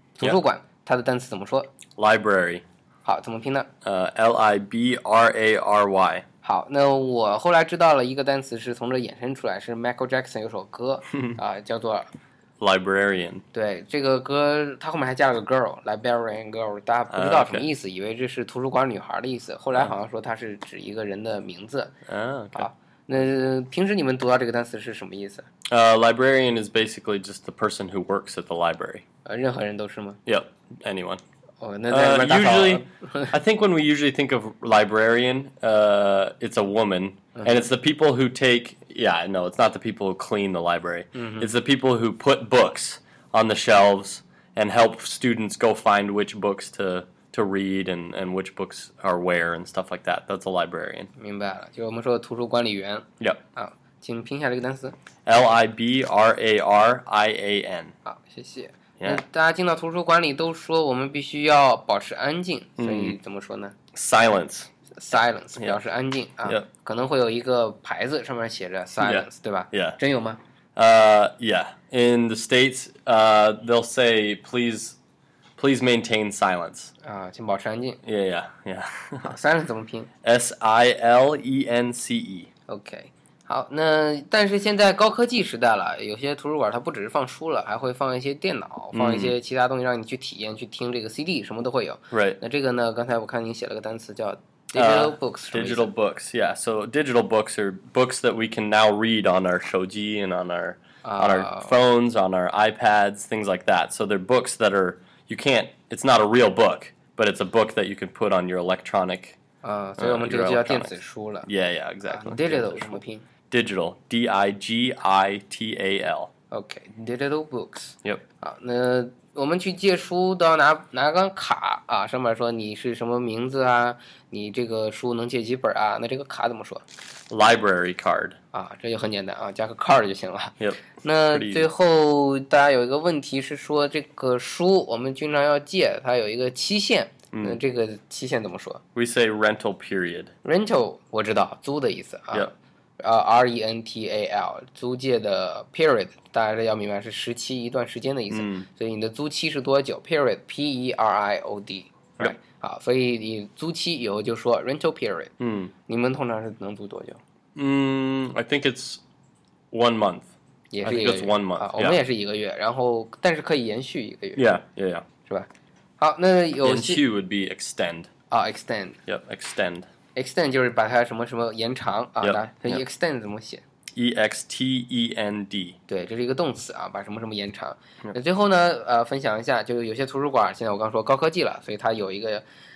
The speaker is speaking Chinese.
图书馆它的单词怎么说， Library. 好，怎么拼呢？ Uh, L I B R A R Y. 好，那我后来知道了一个单词是从这衍生出来，是 Michael Jackson 有首歌啊、叫做 Librarian. 对这个歌，它后面还加了个 girl librarian girl，大家不知道什么意思以为这是图书馆女孩的意思，后来好像说它是指一个人的名字。 Ah, okay. 好，那平时你们读到这个单词是什么意思？ Uh, librarian is basically just the person who works at the library. 呃，任何人都是吗？ Yep, anyone. 哦，那在里 Uh, 面打扫 usually, I think when we usually think of librarian, uh, it's a woman, and it's the people who take. Yeah, no, it's not the people who clean the library. It's the people who put books on the shelves and help students go find which books to to read and and which books are where and stuff like that. That's a librarian. 明白了，就是我们说的图书管理员 Yep. 啊，请拼一下这个单词。 L I B R A R I A N. 好，谢谢。那 Yeah. 大家进到图书馆里都说我们必须要保持安静，嗯所以怎么说呢 Silence. ？silence 表示安静啊 Yeah. 可能会有一个牌子上面写着 silence，对吧 Yeah. 真有吗？ Uh, yeah. In the states, uh, they'll say please, please maintain silence. 啊，请保持安静。 Yeah, yeah, yeah. 好，silence 怎么拼？ S I L E N C E. OK，好，那但是现在高科技时代了，有些图书馆它不只是放书了，还会放一些电脑，放嗯一些其他东西让你去体验、去听这个 CD，什么都会有。 Right. 那这个呢？刚才我看你写了个单词叫 Uh, digital books，、什么意思 Digital books. Yeah. So digital books are books that we can now read on our shoji and on our on our Oh. phones, on our iPads, things like that. So they're books that are you can't. It's not a real book, but it's a book that you can put on your electronic. 啊，所以我们这个就叫电子书了。 Yeah, yeah, 啊 exactly. Um, digital 怎么拼 Digital. D I G I T A L. ？OK，digital books。 Yep. 啊，那我们去借书都要拿拿张卡啊，上面说你是什么名字啊，你这个书能借几本啊？那这个卡怎么说 Library card. 啊？这就很简单啊，加个 card 就行了。 Yep. 那 Pretty 最后大家有一个问题是说，这个书我们经常要借，它有一个期限。那这个期限怎么说 We say rental period. ？Rental 我知道租的意思啊 Yep. 呃 R E N T A L 租借的 period 大家要明白是时期一段时间的意思，所以你的租期是多久？period P E R I O D。 Yep 好，所以你租期以后就说 rental period。嗯，你们通常是能租多久？ Mm, Hmm. I think it's one month. 也 I 是 think 一个 it's 月 one month，啊， yeah 我们也是一个月，然后但是可以延续一个月。 Yeah, yeah, yeah. 是吧？好，那有 And 些 Q would be extend. 啊，extend Yep, extend. extend 就是把它什么什么延长啊， Yep，那所以 yep extend 怎么写？ E X T E N D. 对，这是一个动词啊，把什么什么延长。那最后呢，呃，分享一下，就是有些图书馆现在我刚说高科技了，所以它有一个，